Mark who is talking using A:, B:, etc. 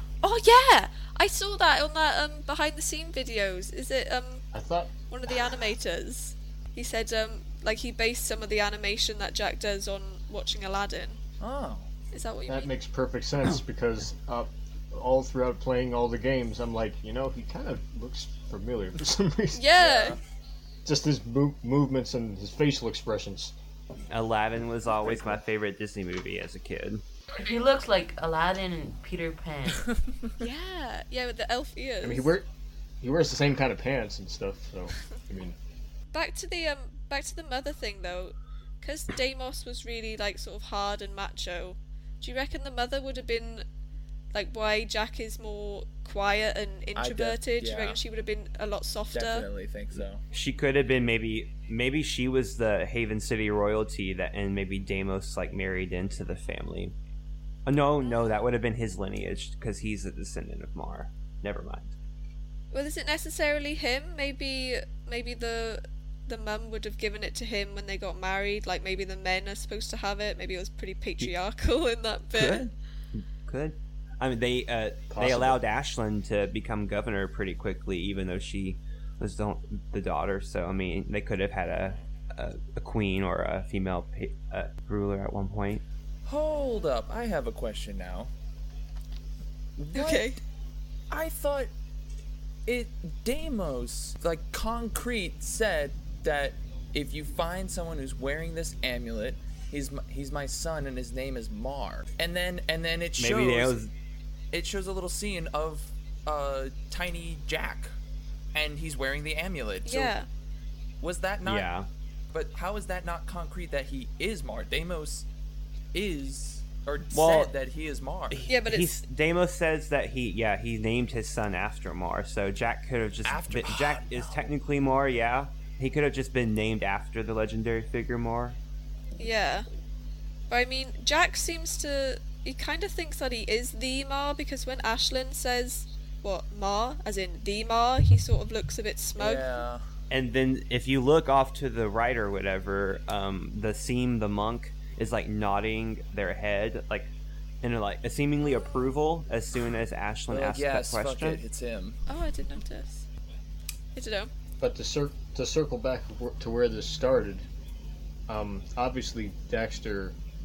A: Oh yeah, I saw that on that um behind the scene videos. Is it um
B: I thought
A: one of the animators? He said um like he based some of the animation that Jack does on watching Aladdin.
C: Oh.
A: Is that what you
B: that
A: mean?
B: makes perfect sense because uh, all throughout playing all the games, I'm like, you know, he kind of looks familiar for some reason.
A: yeah.
B: Just his mo- movements and his facial expressions.
D: Aladdin was always my favorite Disney movie as a kid.
E: He looks like Aladdin and Peter Pan.
A: Yeah, yeah, with the elf ears.
B: I mean, he wear he wears the same kind of pants and stuff. So, I mean,
A: back to the um, back to the mother thing though, because Deimos was really like sort of hard and macho. Do you reckon the mother would have been like why Jack is more quiet and introverted? Do you
C: yeah.
A: reckon she would have been a lot softer?
C: Definitely think so.
D: She could have been maybe maybe she was the Haven City royalty that and maybe Deimos like married into the family. Uh, No, no, that would have been his lineage because he's a descendant of Mar. Never mind.
A: Well, is it necessarily him? Maybe maybe the the mum would have given it to him when they got married. Like maybe the men are supposed to have it. Maybe it was pretty patriarchal in that bit.
D: Could could. I mean they uh, they
B: Possible.
D: allowed Ashland to become governor pretty quickly, even though she was the, the daughter. So I mean they could have had a a, a queen or a female pa- uh, ruler at one point.
C: Hold up, I have a question now. What-
A: Okay.
C: I thought it Deimos, like concrete, said that if you find someone who's wearing this amulet, he's my, he's my son and his name is Mar. And then and then it
D: Maybe that
C: shows
D: was
C: it shows a little scene of uh tiny Jack, and he's wearing the amulet. So
A: Yeah.
C: was that not
D: yeah.
C: But how is that not concrete that he is Mar? Deimos is or
D: Well-
C: said that he is Mar.
A: Yeah, but it's
D: He's, Deimos says that he, yeah, he named his son after Mar, so Jack could have just.
C: After-
D: been- Jack is technically Mar, yeah. He could have just been named after the legendary figure Mar.
A: Yeah. But I mean, Jack seems to. He kind of thinks that he is the Ma because when Ashlyn says, what, Ma, as in the Ma, he sort of looks a bit smug.
C: Yeah.
D: And then if you look off to the right or whatever, um, the seam, the monk, is like nodding their head, like, in like a seemingly approval as soon as Ashlyn
C: Like,
D: asks
C: Oh, yes,
D: that
C: fuck
D: question.
C: it, it's him.
A: Oh, I did notice. I don't know.
B: but to cir- to circle back wh- to where this started, um, obviously Daxter